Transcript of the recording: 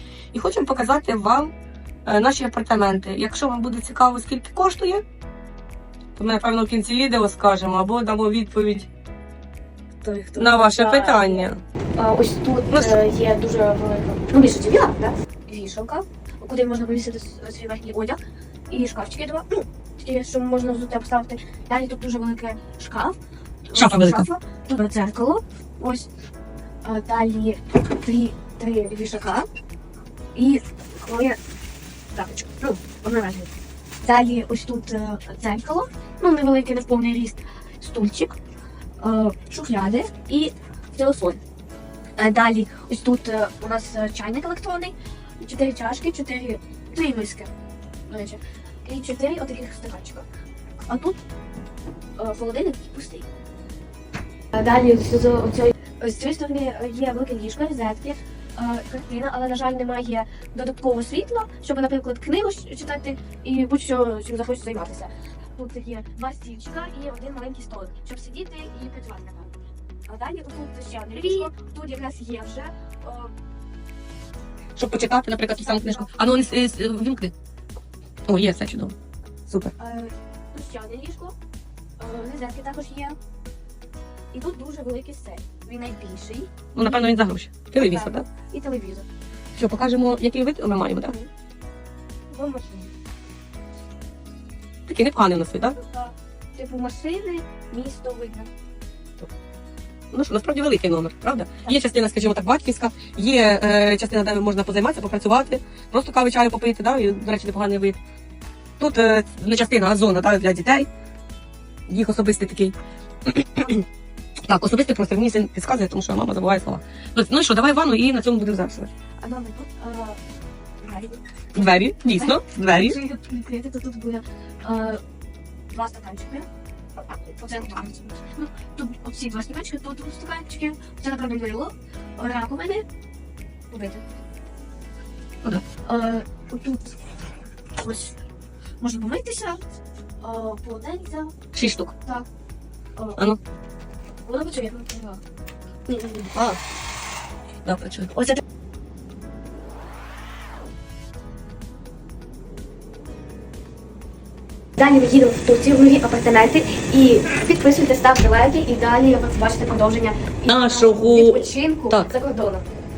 і хочемо показати вам е, наші апартаменти. Якщо вам буде цікаво, скільки коштує, то ми, напевно, в кінці відео скажемо або дамо відповідь Той, хто на ваше питає. питання. А, ось тут Ну, е, є дуже велика, ну більше дів'я, да? вішалка, куди можна повісити свій верхній одяг, і шкафчики два, ну, що можна взуття поставити. Далі тут дуже великий шкаф. Шафа велика. Тут дзеркало, ось. А, далі три, три вішака і двоє тапочок. Ну, одноразові. Далі ось тут е, дзеркало, ну невеликий, не в повний ріст, стульчик, е, шухляди і телефон. Е, Далі ось тут е, у нас е, чайник електронний, чотири чашки, чотири три миски, до речі, і чотири отаких стаканчика. А тут е, холодильник пустий. Е, Далі з, цієї сторони е, є велике ліжко, розетки, е, картина, але, на жаль, немає додаткового світла, щоб, наприклад, книгу читати і будь-що чим захочеш займатися. Тут є два стільчика і один маленький столик, щоб сидіти і працювати, напевно. А далі тут ще одне ліжко, тут якраз є вже о, Щоб почитати, наприклад, ту саму книжку. А ну е, вімкни. О, є, все чудово. Супер. е, тут ще одне ліжко, е, розетки також є. І тут дуже великий сейф. Він найбільший. Ну, напевно, він за гроші. Телевізор, так? І телевізор. Що, покажемо, який вид ми маємо, так? Бо машини. Такий непоганий у нас вид, так? Тобто, Типу машини, місто видно. Ну що, насправді великий номер, правда? Є частина, скажімо так, батьківська, є е, частина, де можна позайматися, попрацювати, просто кави чаю попити, да? і, до речі, непоганий вид. Тут е, не частина, а зона да, для дітей. Їх особистий такий. Так, особистий простір мені син підказує, тому що мама забуває слова. Ну, Ну і що, давай ванну і на цьому будемо завершувати. А добре, тут двері. Двері, дійсно, двері. Якщо їх відкрити, то тут буде е, два стаканчики. Оце. Ну, тут оці два стаканчики, тут два стаканчики. Це, напевно, мило, раковини. Побити. Ну, Е, Тут ось можна помитися, е, полотенця. Шість штук. Так. Е, А Воно працює. А. Оце Далі ми їдемо в Турцію в нові апартаменти і підписуйте, ставте лайки і далі ви побачите продовження Нашого- відпочинку Так. за кордоном.